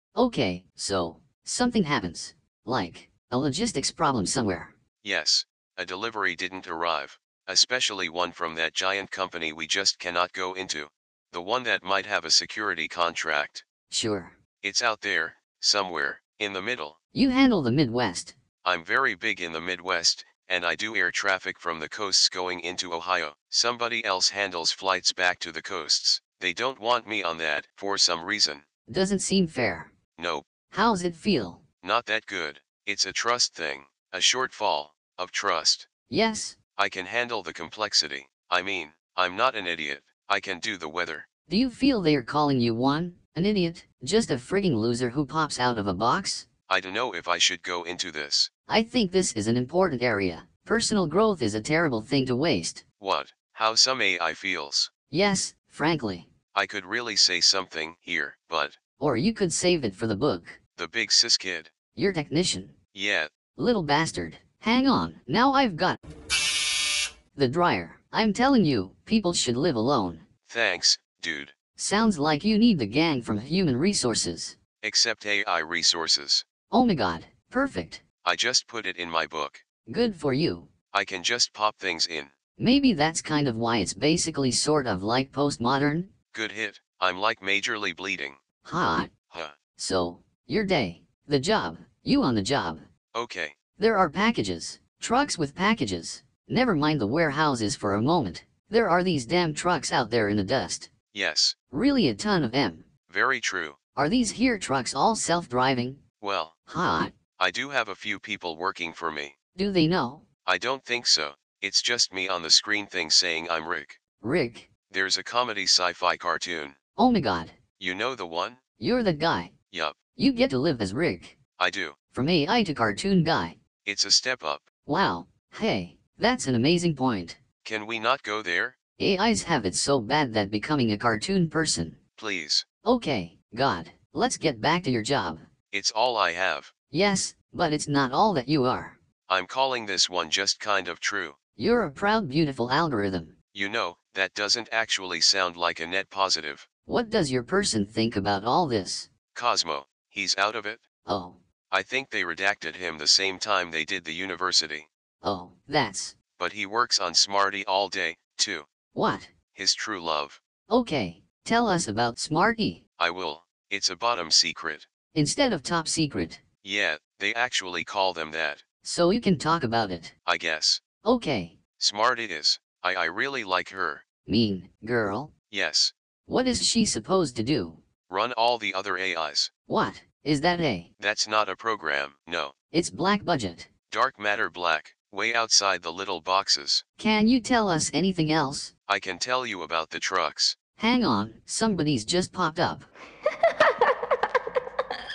Okay, so, something happens. Like, a logistics problem somewhere. yes. A delivery didn't arrive. Especially one from that giant company we just cannot go into. The one that might have a security contract. Sure. It's out there, somewhere, in the middle. You handle the Midwest. I'm very big in the Midwest, and I do air traffic from the coasts going into Ohio. Somebody else handles flights back to the coasts. They don't want me on that, for some reason. Doesn't seem fair. Nope, How's it feel? not that good. It's a trust thing, a shortfall of trust. Yes. I can handle the complexity. I mean, I'm not an idiot. I can do the weather. Do you feel they're calling you one? An idiot? Just a frigging loser who pops out of a box? I don't know if I should go into this. I think this is an important area. Personal growth is a terrible thing to waste. What? How some AI feels. Yes, frankly. I could really say something here, but Or you could save it for the book. the big sis kid. Your technician. Yeah, Little bastard. Hang on, now I've got. The dryer. I'm telling you, people should live alone. thanks, dude. Sounds like you need the gang from Human Resources. Except AI resources. Oh my god, perfect. I just put it in my book. Good for you. I can just pop things in. Maybe that's kind of why it's basically sort of like postmodern? Good hit. I'm like majorly bleeding. Ha. Huh. So, your day, the job, you on the job. Okay. There are packages, trucks with packages. Never mind the warehouses for a moment. There are these damn trucks out there in the dust. Yes. Really a ton of 'em. Very true. Are these here trucks all self driving? Well, Ha. I do have a few people working for me. Do they know? I don't think so. It's just me on the screen thing saying I'm Rick. Rick. There's a comedy sci fi cartoon. Oh my god. You know the one? You're the guy. Yup. You get to live as Rick. I do. From AI to cartoon guy. It's a step up. Wow. Hey, that's an amazing point. Can we not go there? AIs have it so bad that becoming a cartoon person. Please. Okay, God, let's get back to your job. It's all I have. Yes, but it's not all that you are. I'm calling this one just kind of true. You're a proud, beautiful algorithm. You know, that doesn't actually sound like a net positive. What does your person think about all this? Cosmo, he's out of it? Oh, I think they redacted him the same time they did the university. oh, that's. But he works on Smarty all day, too. What? His true love. Okay, tell us about Smarty. I will. It's a bottom secret. Instead of top secret. Yeah, they actually call them that, So you can talk about it. I guess. Okay. Smart it is. I I really like her. Mean, girl. Yes. What is she supposed to do? Run all the other AIs. What? Is that a? That's not a program, no. It's black budget. Dark matter black, way outside the little boxes. Can you tell us anything else? I can tell you about the trucks. Hang on, somebody's just popped up.